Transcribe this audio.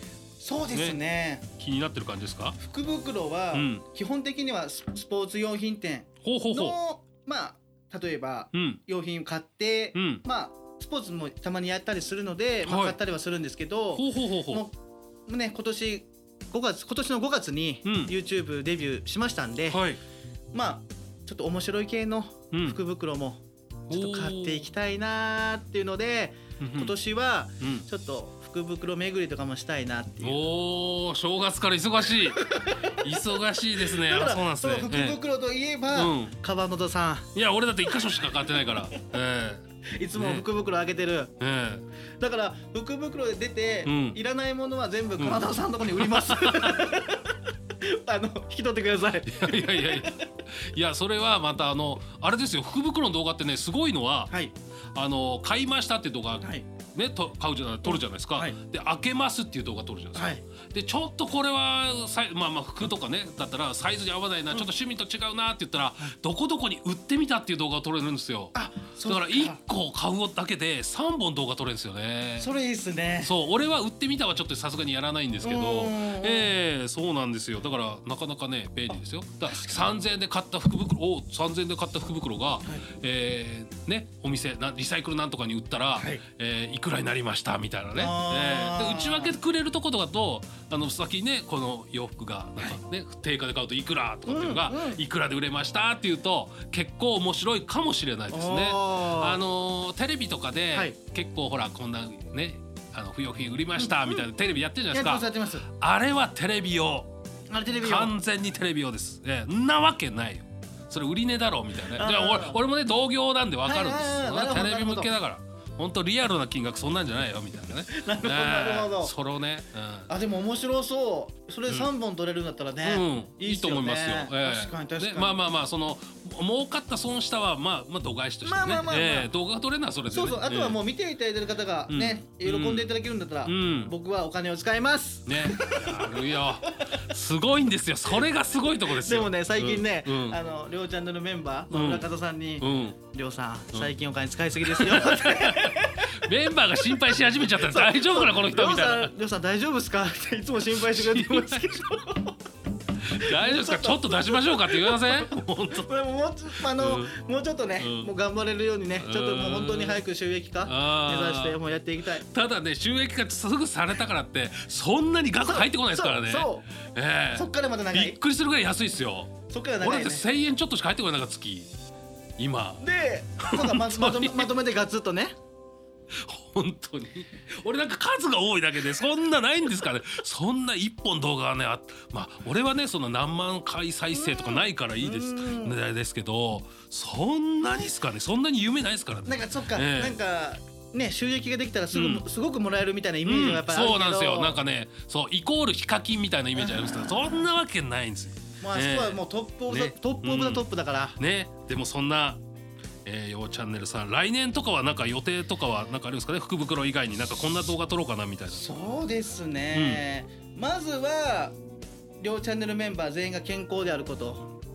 そうですね気になってる感じですか福袋はうん基本的にはススポーツ用品店ほうほうのほまあ例えばううん用品を買って、うんまあスポーツもたまにやったりするので、まあはい買ったりはするんですけどほうほうほうほうもうね今年5月今年の5月にうん YouTube デビューしましたんで、はい、まあちょっと面白い系のうん、福袋もちょっと買っていきたいなーっていうので今年はうんちょっと福袋巡りとかもしたいなっていう。おー正月から忙し い忙しいですねだあからそうなんですねそう福ええ袋といえば、うん川本さいや俺だって一箇所しか買ってないからえんいつも福袋あげてる、えええ だから福袋で出て、うんいらないものは全部川本さんのとこに売り ます、あの引き取ってくださいいやいやいやいやそれはまたあのあれですよ福袋の動画ってねすごいのは、はいあの買いましたっていう動画、はいねと買うじゃない撮るじゃないですか、はいで開けますっていう動画撮るじゃないですか、はいでちょっとこれはサイまあまあ服とかねだったらサイズに合わないな、ちょっと趣味と違うなって言ったらどこどこに売ってみたっていう動画を撮れるんですよあだから1個買うだけで3本動画撮れるんですよねそれいいっすねそう俺は売ってみたはちょっとさすがにやらないんですけどうんええそうなんですよだからなかなかね便利ですよだから3,000円で買った福袋を3,000円で買った福袋が、えーねお店なリサイクルなんとかに売ったら、はいいえーいくらになりましたみたいなね、えあーーで内訳くれるとことかとあの先にねこの洋服がなんか、ね定価で買うといくらとかっていうのが、うんうんいくらで売れましたっていうと結構面白いかもしれないですね。ああののーテレビとかで、はい結構ほらこんなねあの不要品売りましたみたいなテレビやってるじゃなやいってでますすか、やってますあれはテレビ用あのテレビを完全にテレビ用ですええんなわけないよそれ売り値だろうみたいなあーねで俺俺もね同業なんでわかるんです、はいはいはいそんななるほどテレビ向けだから本当リアルな金額そんなんじゃないよみたいなねなるほどなるほどええそれをね、あでも面白そうそれ三本取れるんだったらうんね、うん、いいと思いますよ。ええ確かに確かに、でまあまあまあその儲かった損したはまあまあ度外視としてね。まあまあまあまあええ動画が撮れるのはそれで、ね。そうそうあとはもう、う見ていただいてる方がね、うん喜んでいただけるんだったら、うん僕はお金を使いますね、やるよ。すごいんですよ。それがすごいとこですでよ。もね最近ね、うんうんあのりょうチャンネルメンバーうのん村方さんにうん「りょうさん最近お金使いすぎです よ」ってメンバーが心配し始めちゃったら大丈夫かなこのり人ょみうたいさなんりょうさん大丈夫ですか?」っていつも心配してくれてますけど大丈夫ですかちょっと出しましょうかって言いません本当これももうちょあの、もうちょっとね、うんもう頑張れるようにねちょっともう本当に早く収益化あー目指してもうやっていきたい。ただね収益化すぐされたからってそんなに額入ってこないですからねそうそうええそっからまた長びっいくりするぐらい安いですよそっから俺長だっい、てね、 1000円ちょっとしか入ってこないなんか月今でなんかま まとめまとめてガツッとね本当に俺なんか数が多いだけでそんなないんですからねそんな一本動画はねあまあ俺はねその何万回再生とかないからいいですうんねですけどそんなにですかねそんなに夢ないですからなねんかそっか、ええなんかね収益ができたらすぐ、うんすごくもらえるみたいなイうメージんがやっぱりあるけそど、うなんですよなんかねそうイコールヒカキンみたいなイメージありますけどそんなわけないんですよまああそこはもうトップオブザ、ねトップオブザトップだから、ねでもそんなえー、ようチャンネルさん来年とかはなんか予定とかはなんかあるんですかね福袋以外になんかこんな動画撮ろうかなみたいなそうですね、まずは両チャンネルメンバー全員が健康であること